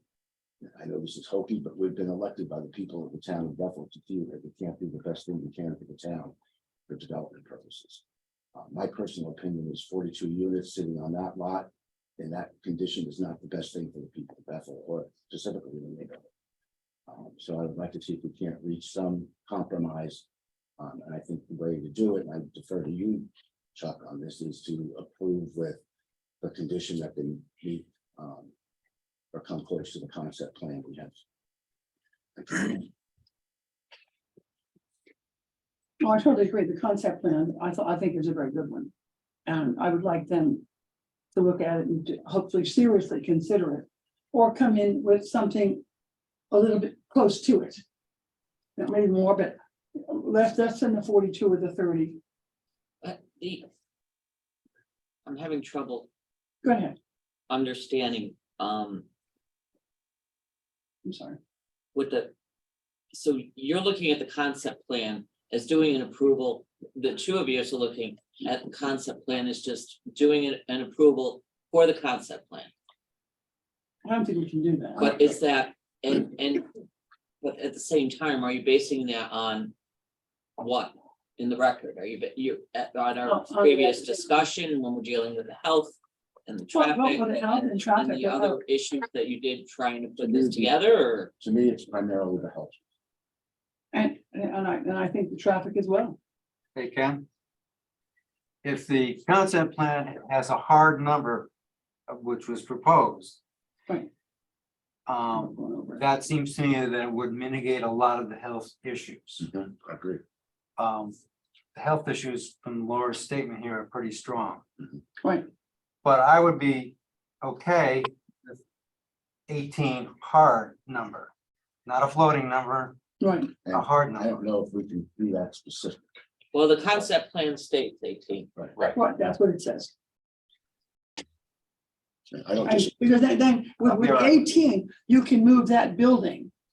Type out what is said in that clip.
know this is hokey, but we've been elected by the people of the town of Bethel to feel that we can't do the best thing we can for the town for development purposes. Uh, my personal opinion is forty-two units sitting on that lot in that condition is not the best thing for the people of Bethel or specifically the neighborhood. Um, so I would like to see if we can't reach some compromise. Um, and I think the way to do it, and I defer to you, Chuck, on this, is to approve with the condition that they meet, um, or come close to the concept plan we have. Oh, I totally agree. The concept plan, I thought, I think is a very good one. And I would like them to look at it and to hopefully seriously consider it. Or come in with something a little bit close to it. Not really more, but less, less than the forty-two or the thirty. But the. I'm having trouble Go ahead, understanding, um, I'm sorry. with the. So you're looking at the concept plan as doing an approval, the two of you are still looking at the concept plan is just doing an, an approval for the concept plan. I don't think we can do that. But is that, and, and, but at the same time, are you basing that on what in the record? Are you, you, at, on Oh, our on the previous record. discussion, when we're dealing with the health and the Well, traffic? well, for the health and And traffic, the yeah, other issues that you did trying to put this together, or, To me, it's primarily the health. And, and I, and I think the traffic as well. Hey, Ken? If the concept plan has a hard number, uh, which was proposed. Right. Um, Going over it. that seems to me that it would mitigate a lot of the health issues. Mm-hmm, I agree. Um, the health issues from Laura's statement here are pretty strong. Right. But I would be okay with eighteen hard number, not a floating number, Right, a hard I don't number. know if we can do that specific. well, the concept plan states eighteen. right, that's what it says. I don't And just, because then, then with with Yeah. eighteen, you can move that building